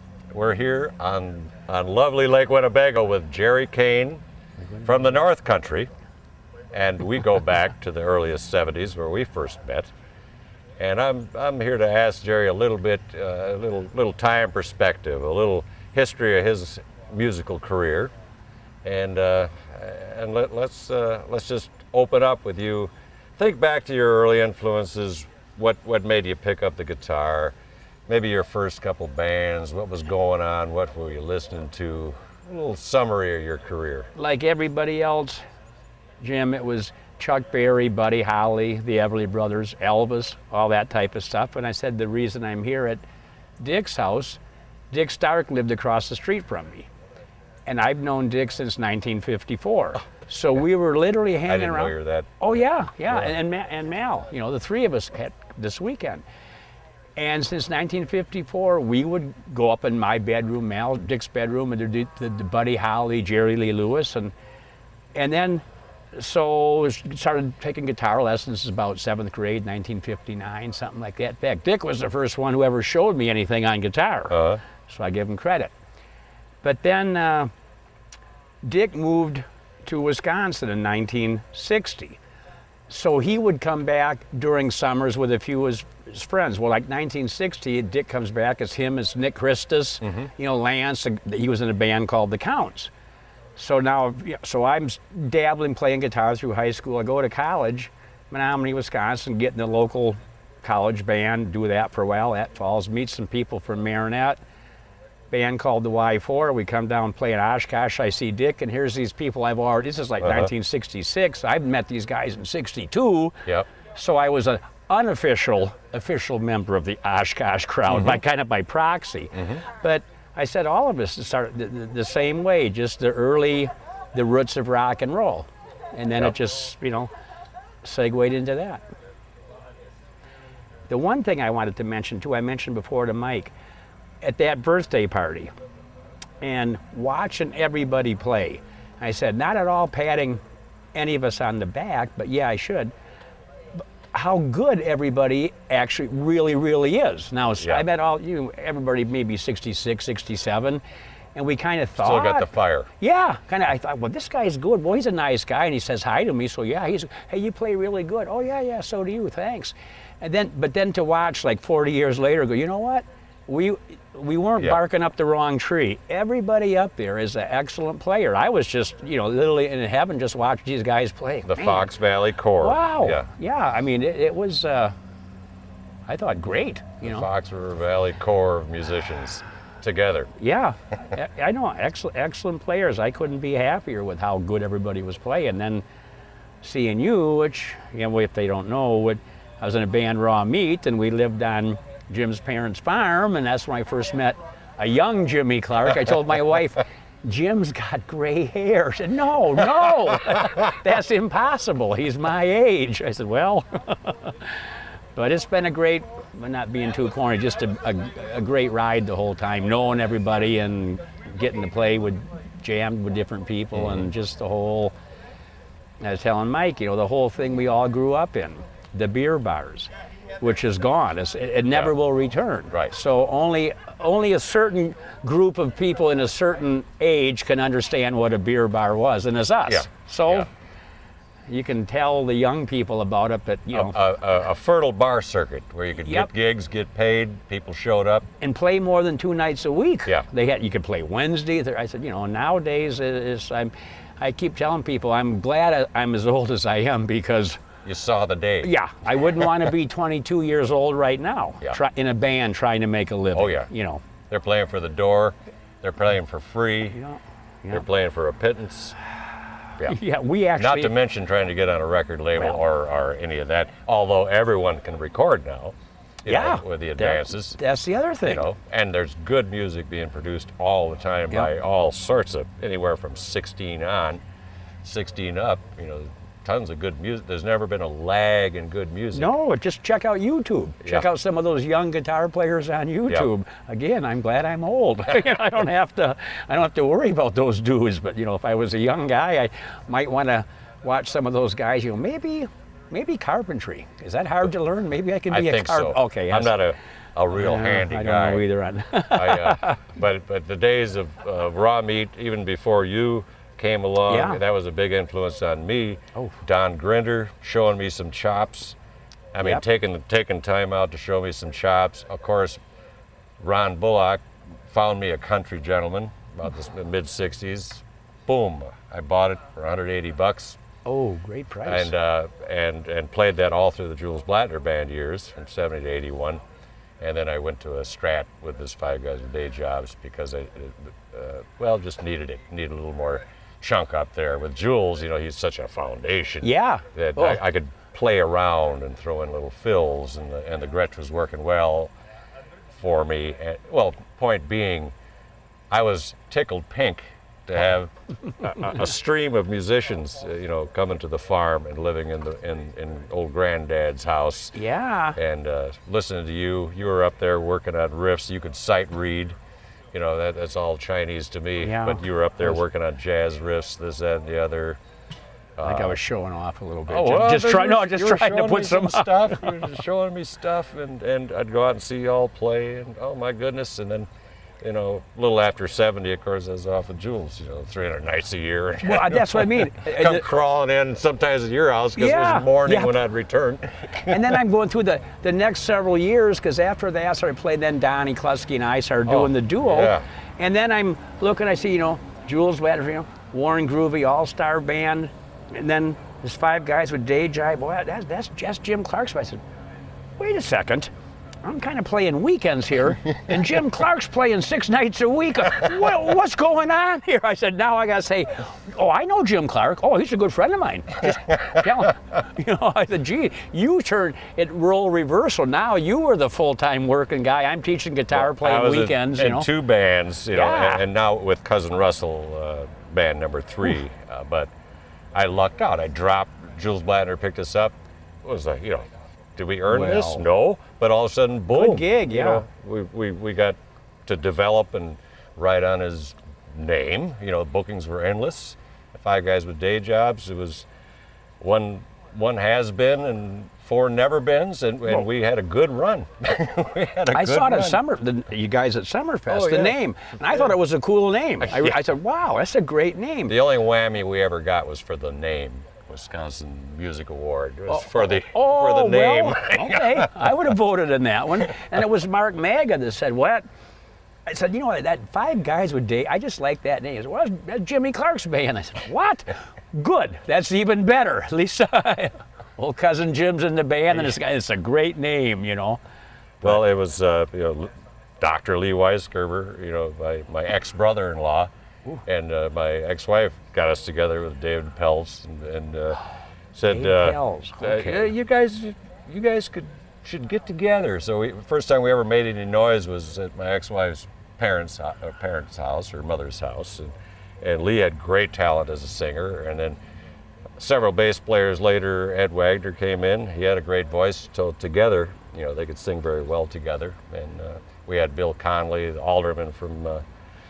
we're here on, on lovely Lake Winnebago with Gerry Cain from the North Country. And we go back to the earliest 70s where we first met. And I'm, I'm here to ask Gerry a little bit, uh, a little, little time perspective, a little history of his musical career. And, uh, and let, let's, uh, let's just open up with you. Think back to your early influences, what, what made you pick up the guitar, maybe your first couple bands, what was going on, what were you listening to, a little summary of your career. Like everybody else, Jim, it was Chuck Berry, Buddy Holly, the Everly Brothers, Elvis, all that type of stuff. And I said the reason I'm here at Dick's house, Dick Stark lived across the street from me. And I've known Dick since 1954. So we were literally I hanging didn't know around. you were that. Oh yeah, yeah, Yeah. And, and, Ma- and Mal, you know, the three of us had this weekend. And since 1954, we would go up in my bedroom, Mal, Dick's bedroom, and the, the, the Buddy Holly, Jerry Lee Lewis, and and then so started taking guitar lessons about seventh grade, 1959, something like that. In fact, Dick was the first one who ever showed me anything on guitar, Uh, so I give him credit. But then uh, Dick moved to Wisconsin in 1960. So he would come back during summers with a few of his, his friends. Well, like 1960, Dick comes back as him, as Nick Christus, mm-hmm. you know, Lance. He was in a band called the Counts. So now, so I'm dabbling playing guitar through high school. I go to college, Menominee, Wisconsin, get in the local college band, do that for a while. That falls, meet some people from Marinette band called the Y4. We come down play in Oshkosh. I see Dick, and here's these people I've already. This is like Uh-huh. 1966. I've met these guys in '62. yep. So I was an unofficial, official member of the Oshkosh crowd, by kind of by proxy. But I said all of us started the, the, the same way, just the early, the roots of rock and roll, and then Yep. it just you know segued into that. The one thing I wanted to mention too, I mentioned before to Mike, at that birthday party, and watching everybody play. I said, not at all patting any of us on the back, but yeah, I should. But How good everybody actually really, really is. Now, Yeah. I met all you, everybody maybe 66, 67, and we kind of thought. Still got the fire. Yeah, kind of. I thought, well, this guy's good. Well, he's a nice guy, and he says hi to me. So yeah, he's. Hey, you play really good. Oh yeah, yeah. So do you. Thanks. And then, but then to watch like 40 years later, go. You know what? We we weren't Yeah. barking up the wrong tree. Everybody up there is an excellent player. I was just, you know, literally in heaven just watching these guys play. The Man, Fox Valley Core. Wow. Yeah. Yeah. I mean, it, it was. Uh, I thought great. You know. Fox River Valley Core of musicians together. Yeah, I- know. Excellent, excellent players. I couldn't be happier with how good everybody was playing. Then seeing you, which you know, if they don't know, what I was in a band, Raw Meat, and we lived on Jim's parents' farm, and that's when I first met a young Jimmy Clark. I told my wife. Jim's got gray hair. She said, No, no, that's impossible. He's my age. I said, Well, but it's been a great, but not being too corny, just a, a, a great ride the whole time, knowing everybody and getting to play with, jammed with different people, and mm-hmm. just the whole. I was telling Mike, you know, the whole thing we all grew up in, the beer bars, which is gone. It's, it, it never Yeah. will return. Right. So only only a certain group of people in a certain age can understand what a beer bar was, and it's us. Yeah. So. Yeah. You can tell the young people about it, but you know, A, a, a fertile bar circuit where you could Yep. get gigs, get paid, people showed up. and play more than two nights a week. Yeah. They had you could play Wednesday. I said, you know, nowadays is I'm I keep telling people I'm glad I'm as old as I am because You saw the day. yeah, I wouldn't want to be 22 years old right now Yeah. try, in a band trying to make a living. Oh, yeah. You know. They're playing for the door. They're playing for free. Yeah. They're playing for a pittance. Yeah. Yeah, we actually Not to mention trying to get on a record label Well- or, or any of that. Although everyone can record now. you know, yeah, with the that- advances. that's the other thing. you know, and there's good music being produced all the time by all sorts of anywhere from 16 on, 16 up. You know, tons of good music. There's never been a lag in good music. No, just check out YouTube. Check Yeah. out some of those young guitar players on YouTube. Again, I'm glad I'm old. You know, I don't have to. I don't have to worry about those dudes. But you know, if I was a young guy, I might want to watch some of those guys. You know, maybe, maybe carpentry. Is that hard to learn? Maybe I can be a think so. carpenter. Okay, I'm not a a real Yeah, handy I don't guy. know either. On I, uh, but but the days of uh, raw meat, even before you came along, Yeah. that was a big influence on me. Oh. Don Grinder showing me some chops. I mean, Yep. taking taking time out to show me some chops. Of course, Ron Bullock found me a country gentleman about the mid '60s. Boom! I bought it for 180 bucks oh, great price. and uh, and and played that all through the Jules Blattner band years from '70 to '81, and then I went to a Strat with this five guys with day jobs because I, uh, well, just needed it, needed a little more chunk up there. With Jules, you know, he's such a foundation yeah. that Oh. I, I could play around and throw in little fills, and the and the Gretsch was working well for me. And, well, point being, I was tickled pink to have a, a stream of musicians, uh, you know, coming to the farm and living in the in, in old granddad's house yeah. and uh, listening to you. You were up there working on riffs. You could sight read. You know, that, that's all Chinese to me. Yeah. But you were up there Was- working on jazz riffs, this, that, and the other. I think I was uh, showing off a little bit. Oh, well, just then try, you no, just trying to put me some. stuff. You were just showing me stuff, and, and I'd go out and see you all play, and oh my goodness, and then, you know, a little after 70, of course, I was off with Jules, you know, 300 nights a year. well, that's what I mean. Come crawling in sometimes at your house because it was morning yeah. when I'd return. and then I'm going through the, the next several years because after that I started playing. Then Donnie Klusky and I started Oh, doing the duo, yeah. and then I'm looking. I see you know Jules Blattner, you know Warren Groovy All Star Band, and then there's five guys with day jive. Boy, that's that's just Jim Clark's. I said, wait a second. I'm kind of playing weekends here, and Jim Clark's playing six nights a week. What, what's going on here? I said, now I got to say, oh, I know Jim Clark. Oh, he's a good friend of mine. Just tell him. You know, I said, gee, you turned it role reversal. Now you were the full-time working guy. I'm teaching guitar, I playing in- weekends. in, you know, two bands, you know, Yeah. and, and now with Cousin Russell, uh, band number three. Uh, but I lucked out. I dropped. Jules Blattner picked us up. What was that? You know, did we earn this? No. But all of a sudden, boom. Good gig, you yeah. know, we, we, we got to develop and write on his name. You know, bookings were endless. Five guys with day jobs. It was one one has been and four never beens, and, and we had a good run. we had a I good saw it at run. Summer, the, you guys at Summerfest, Oh, the yeah. name, and I thought it was a cool name. I, Yeah. I said, wow, that's a great name. The only whammy we ever got was for the name, Wisconsin Music Award. It was for the Oh, for the name. well, okay. I would have voted in that one. And it was Mark Maga that said, what? I said, you know, that five guys would date. I just like that name. He said, well, that's Jimmy Clark's band. I said, what? Good. That's even better. Lisa, old cousin Jim's in the band, and it's, it's a great name, you know. well, it was uh, you know Dr. Lee Weisgerber, you know my, my ex brother-in-law, and uh, my ex-wife got us together with David Pelz and, and uh, said, uh, Pelz, okay. you guys you guys could should get together. So we, first time we ever made any noise was at my ex-wife's parents' uh, parents' house, her mother's house, and, and Lee had great talent as a singer, and then several bass players later, Ed Wagner came in. He had a great voice. So together, you know, they could sing very well together. And uh, we had Bill Conley, the alderman from uh,